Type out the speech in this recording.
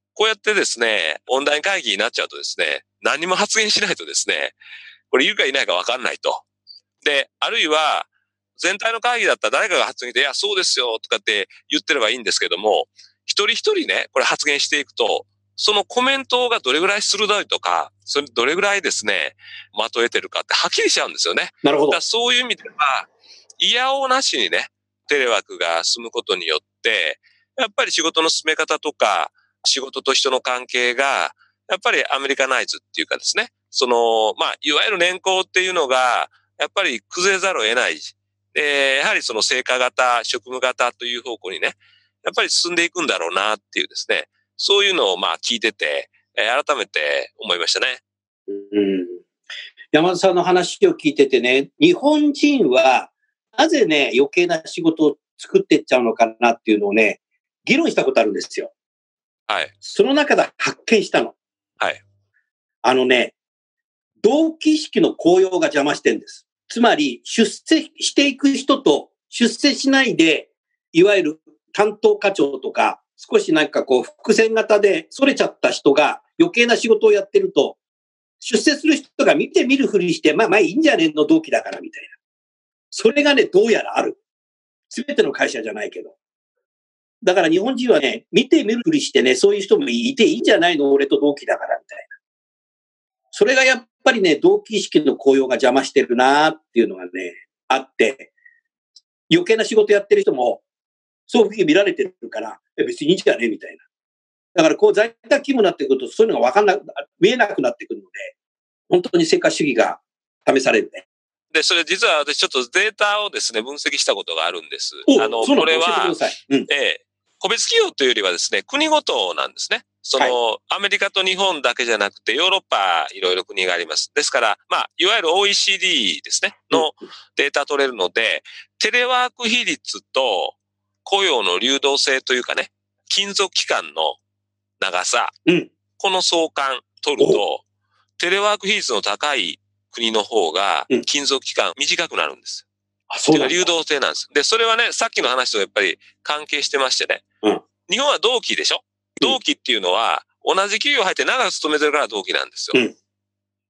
こうやってですね、オンライン会議になっちゃうとですね、何も発言しないとですね、これいるかいないかわかんないと。で、あるいは、全体の会議だったら誰かが発言して、いや、そうですよ、とかって言ってればいいんですけども、一人一人ね、これ発言していくと、そのコメントがどれぐらい鋭いとか、それどれぐらいですね、まとえてるかってはっきりしちゃうんですよね。なるほど。だそういう意味では、いやおうなしにね、テレワークが進むことによって、やっぱり仕事の進め方とか、仕事と人の関係が、やっぱりアメリカナイズっていうかですね、その、まあ、いわゆる年功っていうのが、やっぱり崩れざるを得ない。で、やはりその成果型、職務型という方向にね、やっぱり進んでいくんだろうなっていうですね、そういうのをまあ聞いてて、えー、改めて思いましたね。うん。山田さんの話を聞いててね、日本人はなぜね、余計な仕事を作っていっちゃうのかなっていうのをね、議論したことあるんですよ。はい。その中で発見したの。はい。あのね、同期意識の高揚が邪魔してんです。つまり、出世していく人と出世しないで、いわゆる担当課長とか、少しなんかこう、伏線型で逸れちゃった人が余計な仕事をやってると、出世する人が見て見るふりして、まあまあいいんじゃねえの同期だからみたいな。それがね、どうやらある。すべての会社じゃないけど。だから日本人はね、見て見るふりしてね、そういう人もいていいんじゃないの？俺と同期だからみたいな。それがやっぱりね、同期意識の効用が邪魔してるなっていうのがね、あって、余計な仕事やってる人も、そういうふうに見られてるから、別にいいんじゃね？えみたいな。だからこう在宅勤務になってくると、そういうのがわかんなく、見えなくなってくるので、本当に成果主義が試されるね。で、それ実は私ちょっとデータをですね、分析したことがあるんです。あの、これは、うん、ええ、個別企業というよりはですね、国ごとなんですね。その、はい、アメリカと日本だけじゃなくて、ヨーロッパ、いろいろ国があります。ですから、まあ、いわゆる OECD ですね、のデータ取れるので、テレワーク比率と雇用の流動性というかね、勤続期間の長さ、うん、この相関取ると、テレワーク比率の高い国の方が、勤続期間短くなるんです。あ、そう流動性なんです。で、それはね、さっきの話とやっぱり関係してましてね。うん、日本は同期でしょ？同期っていうのは、同じ企業入って長く勤めてるから同期なんですよ。うん、